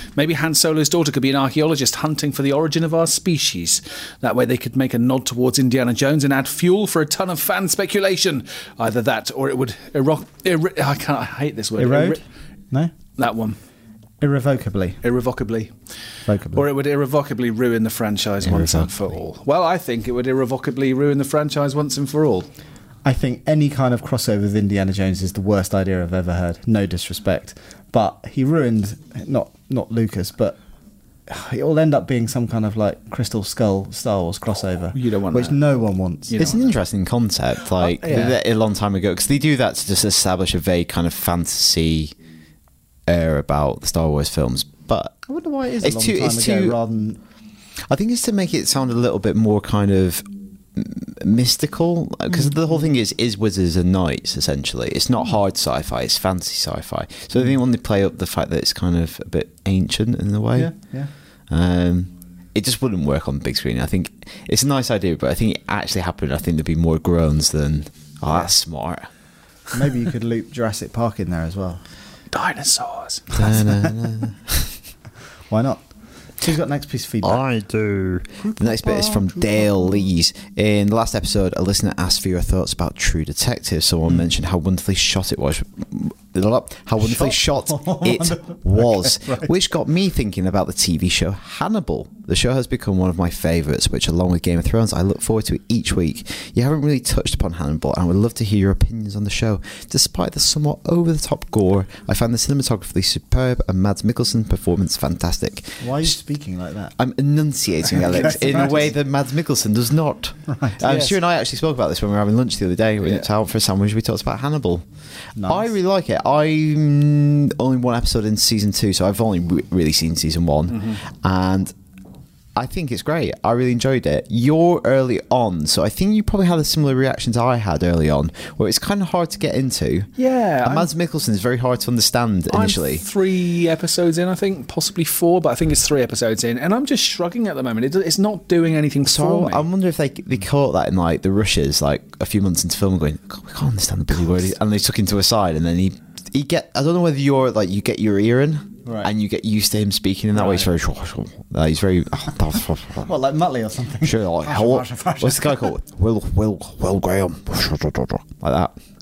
Maybe Han Solo's daughter could be an archaeologist hunting for the origin of our species. That way they could make a nod towards Indiana Jones and add fuel for a ton of fan speculation. Either that or it would ero- eri- I can't I hate this word. Erode? Eri- No? that one. Irrevocably. Irrevocably. Irrevocably. Or it would irrevocably ruin the franchise once and for all. Well, I think it would irrevocably ruin the franchise once and for all. I think any kind of crossover with Indiana Jones is the worst idea I've ever heard. No disrespect, but he ruined not not Lucas, but it'll end up being some kind of like Crystal Skull Star Wars crossover. You don't want which that. no one wants. You It's know. Oh, an interesting concept, like yeah. that- a long time ago, because they do that to just establish a vague kind of fantasy air about the Star Wars films. But I wonder why it is It's a long too- time it's ago too- rather than I think it's to make it sound a little bit more kind of m- mystical, because the whole thing is is wizards and knights essentially. It's not hard sci-fi; it's fantasy sci-fi. So I think when they play up the fact that it's kind of a bit ancient in a way, yeah yeah. Um, it just wouldn't work on big screen. I think it's a nice idea, but I think it actually happened. I think there'd be more groans than oh, that's smart. Maybe you could loop Jurassic Park in there as well. Dinosaurs. Why not? Who's got next piece of feedback? I do. The next bit is from Dale Lees. In the last episode, a listener asked for your thoughts about True Detective. Hmm. Someone mentioned how wonderfully shot it was. How wonderfully shot, it was, which got me thinking about the TV show Hannibal. The show has become one of my favourites, which, along with Game of Thrones, I look forward to each week. You haven't really touched upon Hannibal, and I would love to hear your opinions on the show. Despite the somewhat over the top gore, I found the cinematography superb and Mads Mikkelsen's performance fantastic. Why are you speaking like that? I'm enunciating, Alex, in a way that Mads Mikkelsen does not. Um, Yes. Stu and I actually spoke about this when we were having lunch the other day. We went out for a sandwich. We talked about Hannibal. Nice. I really like it. I'm only one episode in season two, so I've only re- really seen season one, Mm-hmm. and I think it's great. I really enjoyed it. You're early on, so I think you probably had a similar reaction to I had early on, where it's kind of hard to get into. Yeah, and Mads Mikkelsen is very hard to understand initially. I'm three episodes in, I think, possibly four, but I think it's three episodes in, and I'm just shrugging at the moment. It, it's not doing anything for So me. I wonder if they they caught that in like the rushes, like a few months into film, going, God, we can't understand the bloody word, and they took him to a side, and then he he get. I don't know whether you're like you get your ear in, Right. and you get used to him speaking in that way. He's very, uh, he's very. What like Muttley or something? Sure, like, how, what's the guy called? Will Will Will Graham, like that.